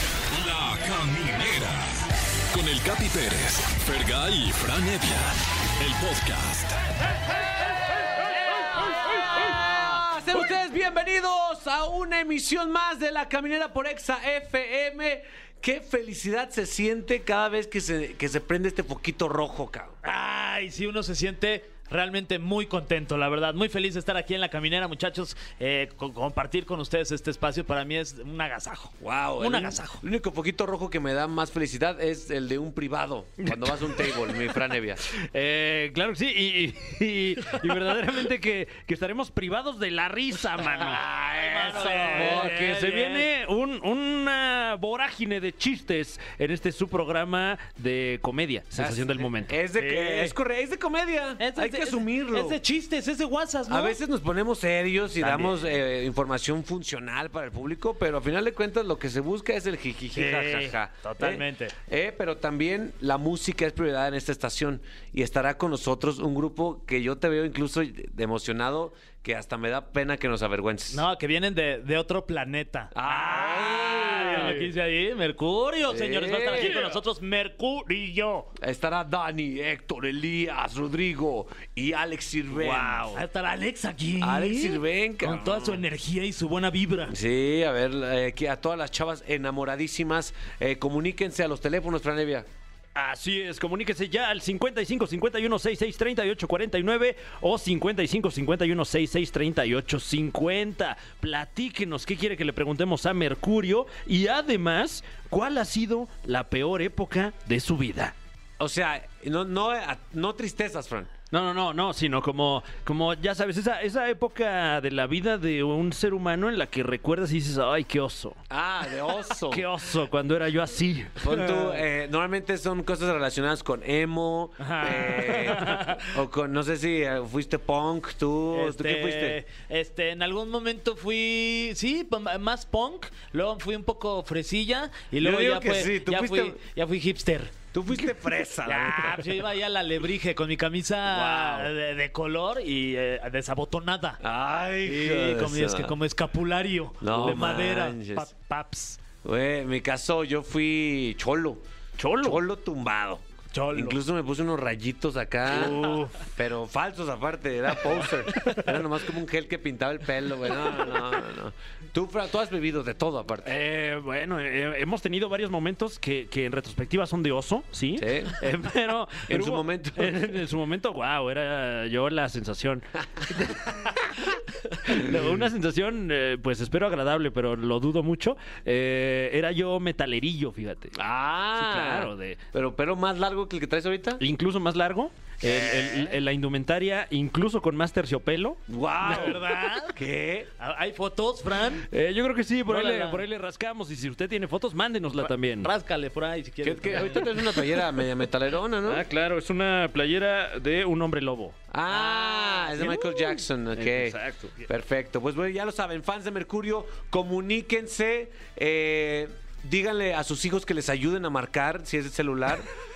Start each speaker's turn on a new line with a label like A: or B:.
A: La caminera. Con el Capi Pérez, Fergay y Fran Evia. El podcast.
B: Ah, Sean ustedes bienvenidos a una emisión más de La Caminera por Exa FM. Qué felicidad se siente cada vez que se, que se prende este foquito rojo, cabrón.
C: Ay, sí, uno se siente realmente muy contento, la verdad. Muy feliz de estar aquí en la caminera, muchachos. Eh, co- compartir con ustedes este espacio para mí es un agasajo.
B: Wow,
C: Un
B: el-
C: agasajo.
B: El único foquito rojo que me da más felicidad es el de un privado, cuando vas a un table, mi franevia.
D: Eh, claro que sí, y, y- y- y verdaderamente que, que estaremos privados de la risa, mano.
C: eso.
D: Porque
C: Bien,
D: se
C: bien.
D: viene un- una vorágine de chistes en este su programa de comedia, sensación del momento.
B: Es de, que-
D: Eh,
B: es corre- es de comedia,
C: Es-
B: hay
C: es- es-
B: que asumirlo.
C: Es de chistes, es de WhatsApp, ¿no?
B: A veces nos ponemos serios y
D: También.
B: damos eh, información funcional para el público, pero a final de cuentas lo que se busca es el
D: Sí,
B: jijiji, jajaja.
D: totalmente.
B: ¿Eh? Eh, pero también la música es prioridad en esta estación y estará con nosotros un grupo que yo te veo incluso de- emocionado que hasta me da pena que nos avergüences.
C: No, que vienen de, de otro planeta.
B: ¡Ay!
C: Ah, lo quise ahí. Mercurio,
B: Sí.
C: señores, va a estar aquí con nosotros Mercurio.
B: Estará Dani, Héctor, Elías, Rodrigo y Alex Sirven.
C: Va a estar Alex aquí.
B: Alex Sirven, cabrón.
C: Con toda su energía y su buena vibra.
B: Sí, a ver, eh, aquí a todas las chavas enamoradísimas, eh, comuníquense a los teléfonos, Franevia.
D: Así es, comuníquese ya al 55 51 66 38 49 o 55 51 66 38 50. Platíquenos qué quiere que le preguntemos a Mercurio y además, ¿cuál ha sido la peor época de su vida?
B: O sea, no, no, a- no tristezas, Fran.
D: No, no, no, no, sino como, como ya sabes, esa, esa época de la vida de un ser humano en la que recuerdas y dices, ay, qué oso.
B: Ah, de oso.
D: Qué oso cuando era yo así.
B: Pon tú, eh, normalmente son cosas relacionadas con emo,
D: Ajá.
B: eh, o con, no sé si eh, fuiste punk, tú, ¿tú qué
C: Este,
B: fuiste?
C: Este, en algún momento fui, sí, pa- más punk, luego fui un poco fresilla y luego
B: digo
C: ya,
B: que
C: fue-
B: sí, tú
C: ya
B: fuiste-
C: fui, ya fui hipster.
B: Tú fuiste fresa, la
C: Ah,
B: neta.
C: yo iba ahí a la lebrige con mi camisa
B: Wow.
C: de, de color y eh, desabotonada.
B: Ay,
C: Sí,
B: Ah, hijo de
C: como, es que-
B: su-
C: como escapulario
B: No
C: de madera.
B: manches.
C: pa- paps.
B: Güey, en mi caso, yo fui cholo.
D: Cholo.
B: Cholo tumbado.
C: Cholo.
B: Incluso me puse unos rayitos acá. Pero falsos aparte, era poser. Era nomás como un gel que pintaba el pelo, güey. No, no, no, no. Tú, Fra, tú has bebido de todo aparte.
D: Eh, bueno, eh, hemos tenido varios momentos que, que en retrospectiva son de oso, ¿sí?
B: Sí.
D: Eh, pero
B: En
D: pero
B: su momento.
D: En, en su momento, wow, era yo la sensación. No, Una sensación, eh, pues espero agradable, pero lo dudo mucho. Eh, era yo metalerillo, fíjate.
B: Ah,
D: Sí, claro, de-
B: Pero pelo más largo que el que traes ahorita.
D: Incluso más largo, el- el- el- la indumentaria, incluso con más terciopelo.
B: ¡Wow!
C: ¿De verdad?
B: ¿Qué?
C: Ah, ¿Hay fotos, Fran?
D: Eh, yo creo que sí, por,
C: No,
D: ahí
C: la-
D: le,
C: la-
D: por ahí le rascamos y si usted tiene fotos, mándenosla también.
C: Ráscale por ahí si
B: ¿Qué,
C: quieres.
B: qué? Ahorita tienes una playera media metalerona, ¿no?
D: Ah, claro, es una playera de un hombre lobo.
B: Ah, es de Michael Jackson, ok.
D: exacto.
B: Perfecto. Pues bueno, ya lo saben, fans de Mercurio, comuníquense, eh, díganle a sus hijos que les ayuden a marcar si es el celular,